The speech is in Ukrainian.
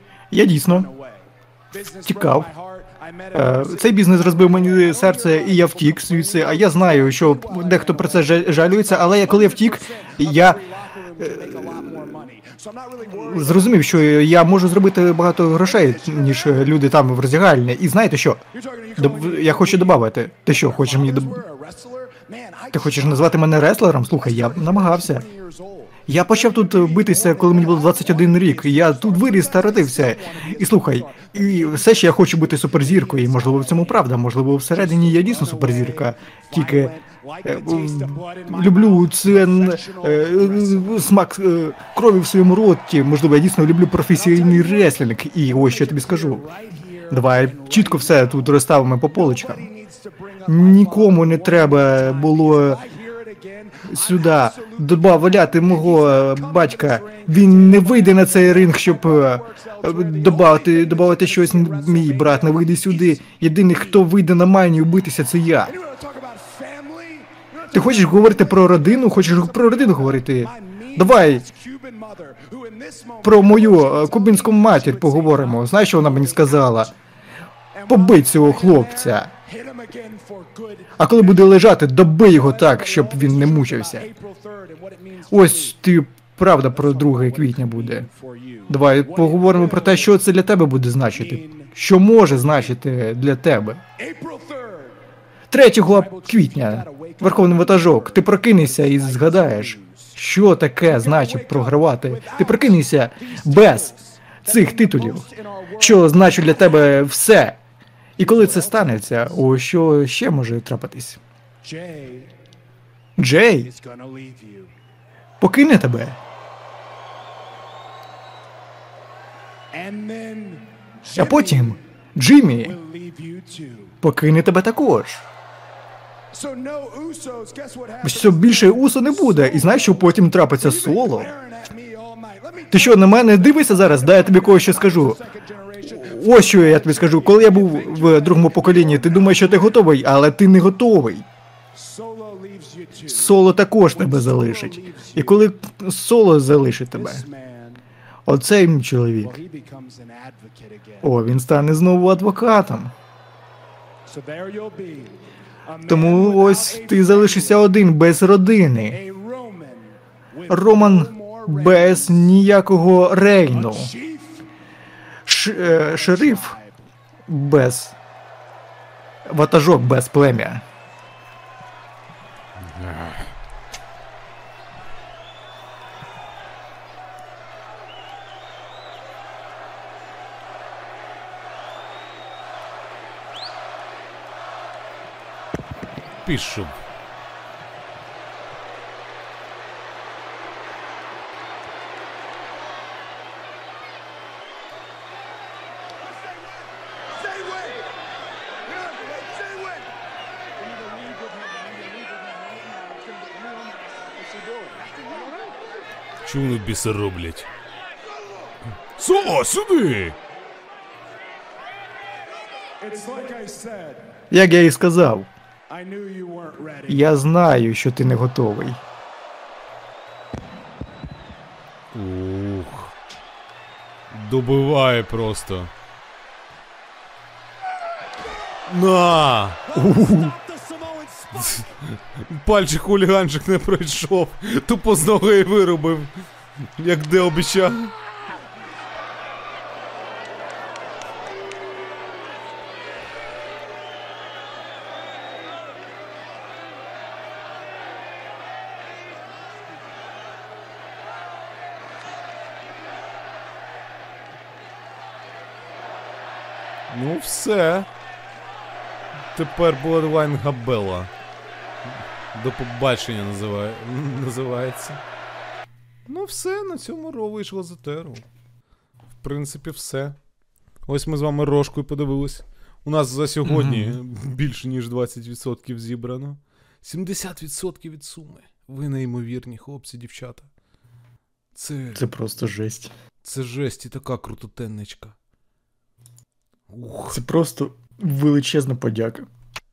Я дійсно run away. Business тікав. broke my heart. I met a Е, Цей бізнес розбив мені серце, і я втік звідси. А я знаю, що дехто про це жа- жалюється, але коли я втік, я зрозумів, що я можу зробити багато грошей, ніж люди там в роздягальні. І знаєте що? Я хочу додати. Ти що, хочеш мені. Ти хочеш назвати мене реслером? Слухай, я намагався. Я почав тут битися, коли мені було 21 рік. Я тут виріс та родився. І слухай, і все ще я хочу бути суперзіркою. І можливо в цьому правда. Можливо, всередині я дійсно суперзірка. Тільки люблю це е, е, смак е, крові в своєму роті. Можливо, я дійсно люблю професійний реслінг. І ось що я тобі скажу. Давай чітко все тут розставимо по полочкам. Нікому не треба було сюди додати мого батька. Він не вийде на цей ринг, щоб додати, додати щось. Мій брат не вийде сюди. Єдиний, хто вийде на майні битися, це я. Ти хочеш говорити про родину? Хочеш про родину говорити? Давай про мою е, кубинську матір поговоримо. Знаєш, що вона мені сказала? Побий цього хлопця. А коли буде лежати, добий його так, щоб він не мучився. Ось ти правда про 2 квітня буде. Давай поговоримо про те, що це для тебе буде значити. Що може значити для тебе. 3 квітня, Верховний ватажок, ти прокинешся і згадаєш, що таке значить програвати. Ти прокинешся без цих титулів, що значить для тебе все. І коли це станеться, о що ще може трапитись? Джей покине тебе. А потім Джиммі покине тебе також. Що більше усо не буде. І знаєш, що потім трапиться соло? Ти що на мене дивишся зараз? Дай я тобі кое-що скажу. Ось що я тобі скажу. Коли я був в другому поколінні, ти думаєш, що ти готовий, але ти не готовий. Соло також тебе залишить. І коли соло залишить тебе, оцей чоловік, о, він стане знову адвокатом. Тому ось ти залишишся один без родини. Роман без ніякого рейну. Ш, е, шериф без ватажок без плем'я. Пішов. Чому вони біси роблять? Соло, сюди! It's like I said. Як я і сказав, Я знаю, що ти не готовий. Ух. Добиває просто. На! Пальчик хуліганчик не пройшов. Тупо з ноги виробив. Як де обіцяв. Ну, все. Тепер Bloodline Габела. До побачення називає... називається. Ну, все, на цьому Ро вийшло за теру. В принципі, все. Ось ми з вами рожкою подивились. У нас за сьогодні більше, ніж 20% зібрано. 70% від суми. Ви неймовірні, хлопці, дівчата. Це, Це просто жесть. це жесть і така крутотенничка. Ух. Це просто величезна подяка.